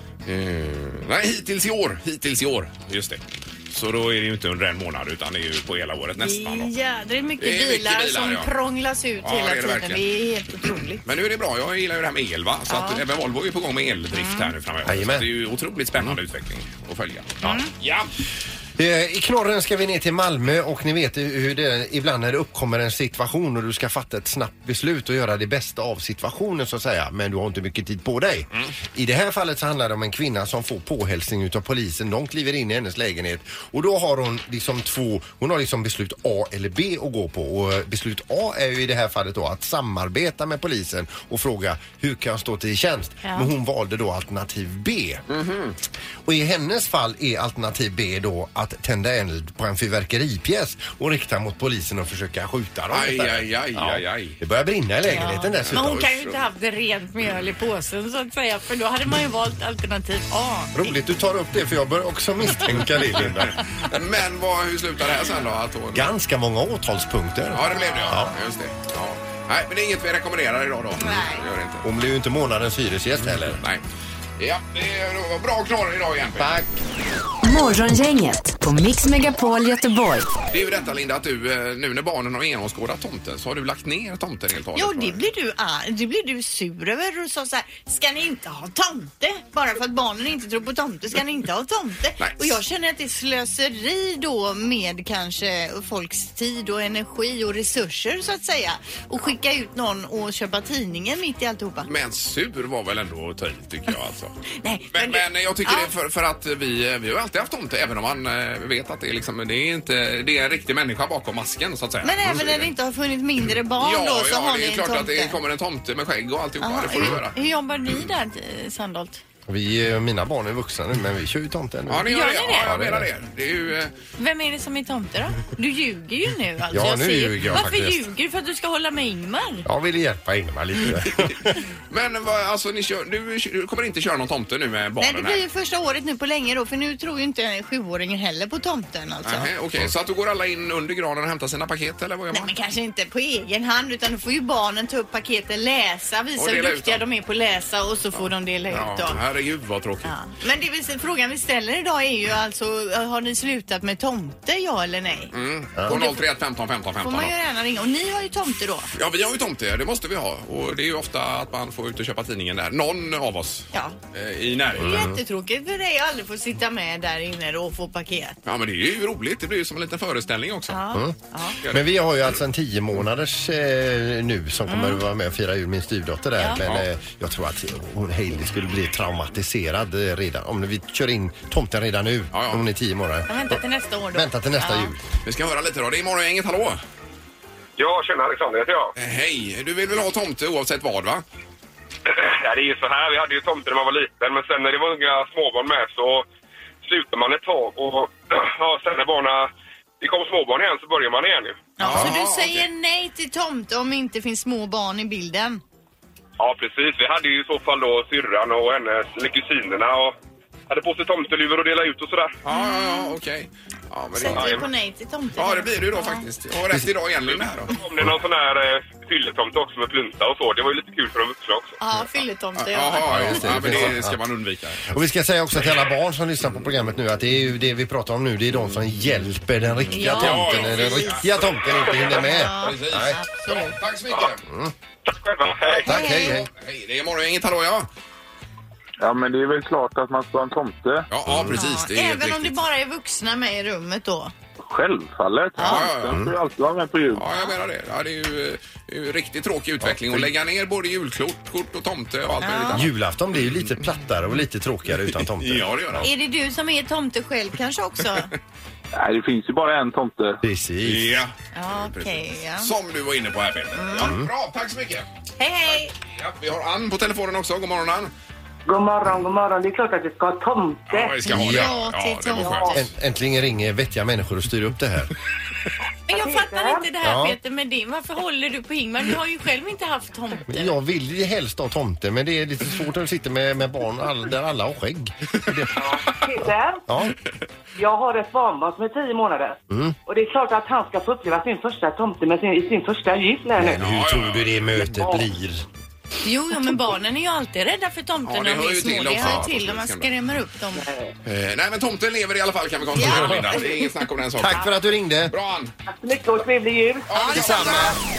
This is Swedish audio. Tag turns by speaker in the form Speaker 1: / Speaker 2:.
Speaker 1: Eh, Nej, hittills i år. Hittills i år. Just det. Så då är det ju inte under en månad utan det är ju på hela året nästan. Då.
Speaker 2: Jädrigt mycket,
Speaker 1: Det är mycket
Speaker 2: bilar
Speaker 1: bilar,
Speaker 2: som
Speaker 1: ja.
Speaker 2: prånglas ut
Speaker 1: Ja, det
Speaker 2: hela
Speaker 1: är det
Speaker 2: tiden.
Speaker 1: verkligen.
Speaker 2: Det är helt otroligt.
Speaker 1: Men nu är det bra. Jag gillar ju det här med el va? Så att även Volvo är på gång med eldrift här nu framöver. Så
Speaker 3: Jajamän.
Speaker 1: det är ju otroligt spännande utveckling att följa. Ja.
Speaker 2: Mm.
Speaker 1: Ja.
Speaker 3: Eh, I knorren ska vi ner till Malmö och ni vet ju hur det är ibland när det uppkommer en situation och du ska fatta ett snabbt beslut och göra det bästa av situationen så att säga. Men du har inte mycket tid på dig. I det här fallet så handlar det om en kvinna som får påhälsning utav polisen. De kliver in i hennes lägenhet och då har hon liksom två, hon har liksom beslut A eller B att gå på och eh, beslut A är ju i det här fallet då att samarbeta med polisen och fråga hur kan jag stå till tjänst?
Speaker 2: Ja.
Speaker 3: Men hon valde då alternativ B.
Speaker 1: Mhm.
Speaker 3: Och i hennes fall är alternativ B då att tända eld på en fyrverkeripjäs och rikta mot polisen och försöka skjuta dem.
Speaker 1: Aj, aj, aj, aj, aj.
Speaker 3: Det börjar brinna i lägenheten
Speaker 2: Men
Speaker 3: dessutom.
Speaker 2: hon kan ju inte haft rent mjöl i påsen så att säga för då hade man ju valt alternativ A.
Speaker 3: Roligt du tar upp det för jag börjar också misstänka det Linda.
Speaker 1: Men vad, hur slutar det här sen då? Att hon...
Speaker 3: Ganska många åtalspunkter.
Speaker 1: Ja, det blev det. Ja. Just det. Ja. Nej, men det är inget vi rekommenderar idag då.
Speaker 2: Nej.
Speaker 1: Det gör det inte.
Speaker 3: Hon blir ju inte månadens hyresgäst heller.
Speaker 1: Nej. Ja, det är det var bra knorr idag igen. Peter.
Speaker 3: Tack!
Speaker 4: Morgongänget på Mix Megapol Göteborg.
Speaker 1: Det är ju detta Linda, att du eh, nu när barnen har genomskådat tomten så har du lagt ner tomten helt och
Speaker 2: Ja,
Speaker 1: hållet.
Speaker 2: det blir du, arg- det blir du sur över och sa så här, ska ni inte ha tomte? Bara för att barnen inte tror på tomte ska ni inte ha tomte.
Speaker 1: Nej.
Speaker 2: Och jag känner att det är slöseri då med kanske folks tid och energi och resurser så att säga. Och skicka ut någon och köpa tidningen mitt i alltihopa.
Speaker 1: Men sur var väl ändå att ta i, tycker jag alltså.
Speaker 2: Nej,
Speaker 1: Men,
Speaker 2: det-
Speaker 1: men jag tycker
Speaker 2: Ja.
Speaker 1: det är för, för att vi, eh, vi har ju alltid haft tomte även om man eh, vet att det är liksom, det är inte, det är en riktig människa bakom masken så att säga.
Speaker 2: Men
Speaker 1: Så
Speaker 2: även
Speaker 1: är
Speaker 2: när det inte har funnits mindre barn
Speaker 1: ja,
Speaker 2: då så
Speaker 1: ja,
Speaker 2: har
Speaker 1: det
Speaker 2: ni
Speaker 1: är
Speaker 2: en
Speaker 1: klart
Speaker 2: tomte.
Speaker 1: att det kommer en tomte med skägg och alltihopa.
Speaker 2: Jaha,
Speaker 1: det får du göra.
Speaker 2: hur, hur jobbar ni där eh, Sandholt?
Speaker 3: Vi, eh, mina barn är vuxna nu men vi kör ju tomten nu.
Speaker 1: Ja, ni gör,
Speaker 2: Gör
Speaker 1: det.
Speaker 2: ni det?
Speaker 1: Ja, jag menar det. Det är ju... eh,
Speaker 2: Vem är det som är tomte då? Du ljuger ju nu alltså.
Speaker 3: Ja, nu ljuger jag
Speaker 2: Varför
Speaker 3: faktiskt.
Speaker 2: ljuger du? För att du ska hålla med Ingmar?
Speaker 3: Jag ville hjälpa Ingmar lite.
Speaker 1: Men vad, alltså, ni kör, du, du kommer inte köra någon tomte nu med barnen
Speaker 2: Nej, det blir ju första året nu på länge då, för nu tror ju inte sjuåringen heller på tomten alltså.
Speaker 1: här? Nähä, Okej, så att då går alla in under granen och hämtar sina paket eller vad gör
Speaker 2: Nej,
Speaker 1: man?
Speaker 2: men kanske inte på egen hand, utan då får ju barnen ta upp paketen, läsa,
Speaker 1: Och
Speaker 2: visa
Speaker 1: dela
Speaker 2: hur
Speaker 1: ut
Speaker 2: duktiga
Speaker 1: dem.
Speaker 2: de är på att läsa och så får de dela ut
Speaker 1: ja,
Speaker 2: dem.
Speaker 1: herregud vad tråkigt.
Speaker 2: Ja. Men det vill, frågan vi ställer idag är ju alltså, har ni slutat med tomte, ja eller nej?
Speaker 1: Mm. På 031 15 15
Speaker 2: Får
Speaker 1: 15.
Speaker 2: man ju
Speaker 1: då.
Speaker 2: gärna ringa. Och ni har ju tomte då?
Speaker 1: Ja, vi har ju tomte, det måste vi ha. Och det är ju ofta att man får ut och köpa tidningen där. Någon av oss
Speaker 2: Ja.
Speaker 1: eh, i
Speaker 2: Det
Speaker 1: närheten.
Speaker 2: är jättetråkigt för dig att aldrig få sitta med där inne då och få paket.
Speaker 1: Ja, men det är ju roligt. Det blir ju som en liten föreställning också.
Speaker 2: Ja. Ja.
Speaker 3: Men vi har ju alltså en tio månaders eh, nu som kommer att vara med och fira jul, min styvdotter där. Men
Speaker 1: Ja.
Speaker 3: eh, jag tror att hon Hailey skulle bli traumatiserad eh, redan. Om vi kör in tomten redan nu,
Speaker 1: Ja, ja.
Speaker 3: när hon är tio månader.
Speaker 2: Jag väntar till nästa år då.
Speaker 3: Vänta till nästa
Speaker 2: Ja.
Speaker 3: jul.
Speaker 1: Vi ska höra lite då. Det är Morgongänget, hallå!
Speaker 5: Ja, tjena Alexander heter jag.
Speaker 1: Eh, hej! Du vill väl ha tomte oavsett vad, va?
Speaker 5: Ja, det är ju så här. Vi hade ju tomter när man var liten, men sen när det var unga småbarn med så slutar man ett tag och ja, sen när barna, det kom småbarn igen så börjar man igen ju.
Speaker 2: Ja,
Speaker 1: Ja,
Speaker 2: så du säger
Speaker 1: okej.
Speaker 2: nej till tomte om det inte finns små barn i bilden?
Speaker 5: Ja, precis. Vi hade ju i så fall då syrran och hennes, eller kusinerna och hade på sig tomteluvor och dela ut och sådär.
Speaker 1: Ja, ja, ja, okej. Ja, men det,
Speaker 2: Sätter du
Speaker 5: jajamän.
Speaker 2: på nej till tomte?
Speaker 1: ja, det blir det ju då faktiskt. Och rätt idag igen Linda. här då.
Speaker 5: Om det är någon sån här eh, fylletomte också med plunta och så. Det var ju lite kul för de vuxna också.
Speaker 2: Ja, fylletomte. Ja.
Speaker 1: Jaha, ja,
Speaker 3: just det.
Speaker 1: ja, men det ska man undvika.
Speaker 3: Och vi ska säga också till alla barn som lyssnar på programmet nu att det är ju det vi pratar om nu, det är de som hjälper den riktiga
Speaker 2: Ja.
Speaker 3: tomten när den riktiga tomten inte hinner med.
Speaker 1: Precis.
Speaker 3: Nej.
Speaker 1: Bra, Tack så mycket.
Speaker 5: Tack själva. Hej!
Speaker 3: Tack, hej, hej.
Speaker 1: Hej, det är morgon, inget hallå ja.
Speaker 6: Ja, men det är väl klart att man ska ha en tomte.
Speaker 1: Ja, ja precis. Det är helt
Speaker 2: Även om det
Speaker 1: riktigt.
Speaker 2: bara är vuxna med i rummet då?
Speaker 6: Självfallet.
Speaker 1: Ja, ja, ja.
Speaker 6: Den ska ju alltid vara med på jul.
Speaker 1: Ja, jag menar det. Ja, det är ju, eh, det är ju riktigt tråkig utveckling att lägga ner både julkort kort och tomte och allt möjligt annat.
Speaker 3: Julafton blir ju lite plattare och lite tråkigare utan tomten.
Speaker 1: Ja, det gör det.
Speaker 2: Är det du som är tomte själv kanske också?
Speaker 6: Nej, det finns ju bara en tomte.
Speaker 3: Precis.
Speaker 1: Ja, Mm.
Speaker 2: Ja, okej. ja.
Speaker 1: som du var inne på här Peter. Ja, bra, tack så mycket.
Speaker 2: Hej, hej!
Speaker 1: Ja, vi har Ann på telefonen också. God morgon Ann.
Speaker 7: God morgon, god morgon. Det är klart att vi ska ha
Speaker 1: Ja,
Speaker 7: tomte.
Speaker 1: vi ska ha det.
Speaker 2: Ja, till
Speaker 1: det var
Speaker 2: tomte.
Speaker 1: skönt.
Speaker 3: Änt, äntligen ringer vettiga människor och styr upp det här.
Speaker 2: Men jag fattar inte det här
Speaker 3: Ja.
Speaker 2: Peter med din. Varför håller du på Ingmar? Du har ju själv inte haft tomte.
Speaker 3: Jag vill ju helst ha tomte men det är lite svårt när du sitter med, med barn all, där alla har skägg.
Speaker 7: Peter,
Speaker 3: Ja,
Speaker 7: jag har ett barnbarn som är tio månader.
Speaker 8: Mm.
Speaker 7: Och det är klart att han ska få uppleva sin första tomte med sin, i sin första jul här nu.
Speaker 3: hur tror du det mötet blir?
Speaker 2: Jo, jo, men barnen är ju alltid rädda för tomten
Speaker 1: Ja, det
Speaker 2: när de
Speaker 1: hör
Speaker 2: är
Speaker 1: ju till
Speaker 2: små. Det
Speaker 1: också.
Speaker 2: hör ju till om man
Speaker 1: Absolut.
Speaker 2: skrämmer upp dem.
Speaker 1: Eh, nej, men tomten lever i alla fall kan vi konstatera
Speaker 2: Ja.
Speaker 1: Linda. Det är inget snack om den saken.
Speaker 3: Tack för att du ringde.
Speaker 1: Bra Ann.
Speaker 7: Tack så mycket och trevlig jul.
Speaker 1: Ja, detsamma.